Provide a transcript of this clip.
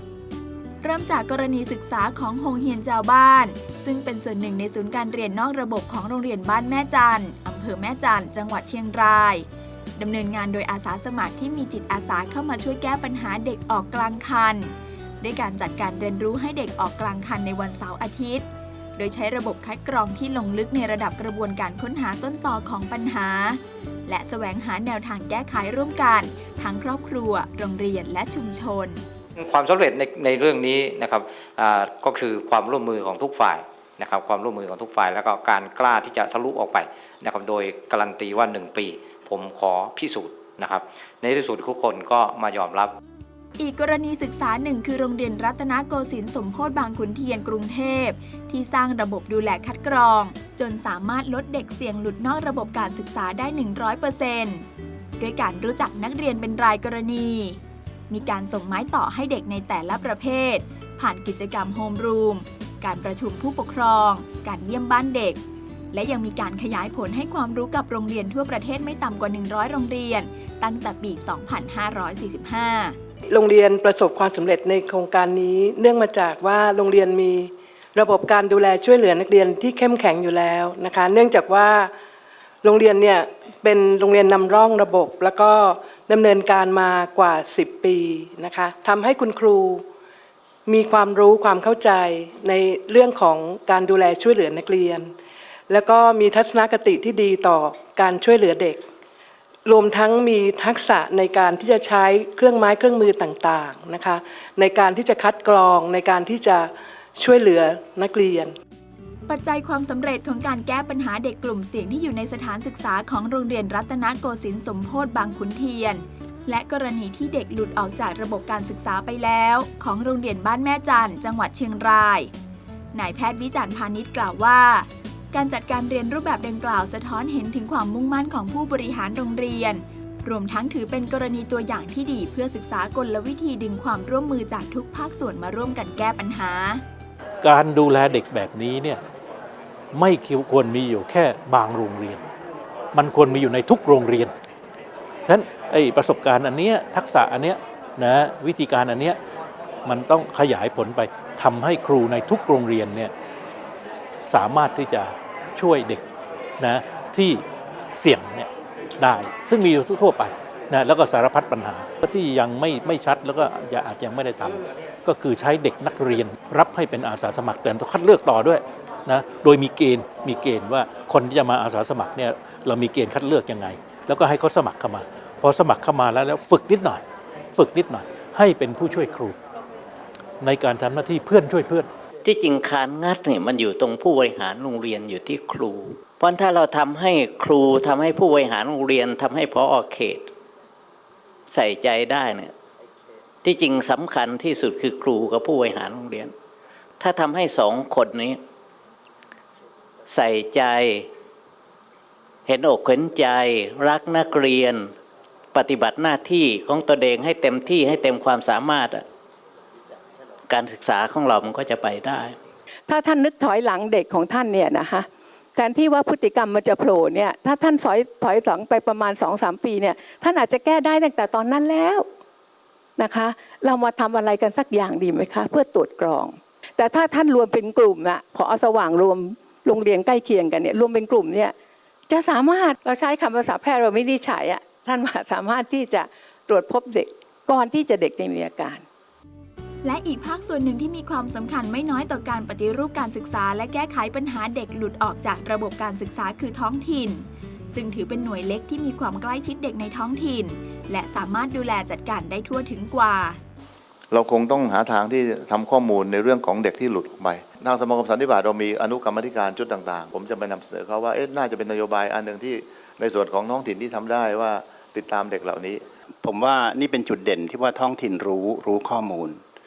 เริ่มจากกรณีศึกษาของโฮงเฮียนเจ้าบ้าน ซึ่งเป็นส่วนหนึ่งในศูนย์การเรียนนอกระบบของโรงเรียนบ้านแม่จันอำเภอแม่จันจังหวัดเชียงรายดำเนินงานโดยอาสาสมัครที่มีจิตอาสาเข้ามาช่วยแก้ปัญหาเด็กออกกลางคันด้วยการจัดการเรียนรู้ให้เด็กออกกลางคันในวันเสาร์อาทิตย์ โดยใช้ระบบคัดกรองที่ลงลึกในระดับกระบวนการค้นหาต้นตอของปัญหา และแสวงหาแนวทางแก้ไขร่วมกัน ทั้งครอบครัว โรงเรียนและชุมชน ความสำเร็จในในเรื่องนี้นะครับอ่าก็คือความร่วมมือของทุกฝ่ายนะครับความร่วมมือของทุกฝ่าย แล้วก็การกล้าที่จะทะลุออกไปนะครับโดยการันตีว่า 1 ปี ผมขอพิสูจน์นะครับในที่สุดทุกคนก็มายอมรับ อีกกรณีศึกษาหนึ่งคือโรงเรียนรัตนโกสินทร์สมโพธิบางขุนเทียนกรุงเทพ ที่สร้างระบบดูแลคัดกรอง จนสามารถลดเด็กเสี่ยงหลุดนอกระบบการศึกษาได้ 100%ด้วยการรู้จักนักเรียนเป็นรายกรณี มีการส่งไม้ต่อให้เด็กในแต่ละประเภท ผ่านกิจกรรมโฮมรูม การประชุมผู้ปกครอง การเยี่ยมบ้านเด็ก และยังมีการขยายผลให้ความรู้กับโรงเรียนทั่วประเทศไม่ต่ำกว่า 100 โรงเรียน ตั้งแต่ปี 2545โรงเรียนประสบความสำเร็จในโครงการนี้ เนื่องมาจากว่าโรงเรียนมี ระบบการดูแลช่วยเหลือนักเรียนที่เข้มแข็งอยู่แล้วนะคะ เนื่องจากว่าโรงเรียนเนี่ยเป็นโรงเรียนนำร่องระบบ แล้วก็ดำเนินการมากว่า 10 ปีนะคะทำให้คุณครูมีความรู้ความเข้าใจในเรื่องของการดูแลช่วยเหลือนักเรียน แล้วก็มีทัศนคติที่ดีต่อการช่วยเหลือเด็ก รวมทั้งมีทักษะในการที่จะใช้เครื่องไม้เครื่องมือต่างๆนะคะในการที่จะคัดกรองในการที่จะ ช่วยเหลือนักเรียน ปัจจัยความสำเร็จของการแก้ปัญหาเด็กกลุ่มเสี่ยงที่อยู่ในสถานศึกษาของโรงเรียนรัตนโกสินทร์สมโพธิบางขุนเทียน และกรณีที่เด็กหลุดออกจากระบบการศึกษาไปแล้ว ของโรงเรียนบ้านแม่จันจังหวัดเชียงรายนายแพทย์วิจารณ์พาณิชย์กล่าวว่า การจัดการเรียนรูปแบบดังกล่าวสะท้อนเห็นถึงความมุ่งมั่นของผู้บริหารโรงเรียน รวมทั้งถือเป็นกรณีตัวอย่างที่ดีเพื่อศึกษากลวิธีดึงความร่วมมือจากทุกภาคส่วนมาร่วมกันแก้ปัญหา การดูแลเด็กแบบนี้เนี่ยไม่ควรมีอยู่แค่บางโรงเรียน มันควรมีอยู่ในทุกโรงเรียนฉะนั้นไอ้ประสบการณ์อันเนี้ยทักษะอันเนี้ยนะวิธีการอันเนี้ยมันต้องขยายผลไปทำให้ครูในทุกโรงเรียนเนี่ยสามารถที่จะช่วยเด็กนะที่เสี่ยงเนี่ยได้ซึ่งมีอยู่ทั่วไป นะแล้วก็สารพัดปัญหาที่ยังไม่ไม่ชัดแล้วก็อาจยังไม่ได้ทำก็คือใช้เด็กนักเรียนรับให้เป็นอาสาสมัครแต่ต้องคัดเลือกต่อด้วยนะโดยมีเกณฑ์มีเกณฑ์ว่าคนที่จะมาอาสาสมัครเนี่ยเรามีเกณฑ์คัดเลือกยังไง แล้วก็ให้เขาสมัครเข้ามาพอสมัครเข้ามาแล้วแล้วฝึกนิดหน่อย ฝึกนิดหน่อย ให้เป็นผู้ช่วยครู ในการทำหน้าที่เพื่อนช่วยเพื่อน ที่จริงคานงัดเนี่ยมันอยู่ตรงผู้บริหารโรงเรียนอยู่ที่ครู เพราะถ้าเราทำให้ครูทำให้ผู้บริหารโรงเรียนทำให้พออเขต ใส่ใจได้เนี่ยที่จริงสำคัญที่สุดคือครูกับผู้บริหารโรงเรียน ถ้าทำให้สองคนนี้ ใส่ใจเห็นอกเห็นใจ รักนักเรียน ปฏิบัติหน้าที่ของตนเองให้เต็มที่ให้เต็มความสามารถ การศึกษาของเรามันก็จะไปได้ ถ้าท่านนึกถอยหลังเด็กของท่านเนี่ยนะคะ แทนที่ว่าพฤติกรรมมันจะโผล่เนี่ย ถ้าท่านถอยถอยหลังไปประมาณ2องสามปีเนี่ย ท่านอาจจะแก้ได้ตั้งแต่ตอนนั้นแล้วนะคะ เรามาทำอะไรกันสักอย่างดีไหมคะ เพื่อตรวจกรอง แต่ถ้าท่านรวมเป็นกลุ่มอะพอสว่างรวมโรงเรียนใกล้เคียงกันเนี่ยรวมเป็นกลุ่มเนี่ยจะสามารถเราใช้คำภาษาแพทย์เราไม่ได้ใช้อะท่านสามารถที่จะตรวจพบเด็กก่อนที่จะเด็กจะมีอาการ และอีกภาคส่วนหนึ่งที่มีความสำคัญไม่น้อยต่อการปฏิรูปการศึกษา และแก้ไขปัญหาเด็กหลุดออกจากระบบการศึกษาคือท้องถิ่น ซึ่งถือเป็นหน่วยเล็กที่มีความใกล้ชิดเด็กในท้องถิ่น และสามารถดูแลจัดการได้ทั่วถึงกว่า เราคงต้องหาทางที่ทำข้อมูลในเรื่องของเด็กที่หลุดออกไปทางสมาคมสันติบาตเรามีอนุกรรมธิการชุดต่างๆ ผมจะไปนำเสนอเขาว่าเอ๊ะน่าจะเป็นนโยบายอันหนึ่งที่ในส่วนของท้องถิ่นที่ทำได้ว่าติดตามเด็กเหล่านี้ ผมว่านี่เป็นจุดเด่นที่ว่าท้องถิ่นรู้รู้ข้อมูล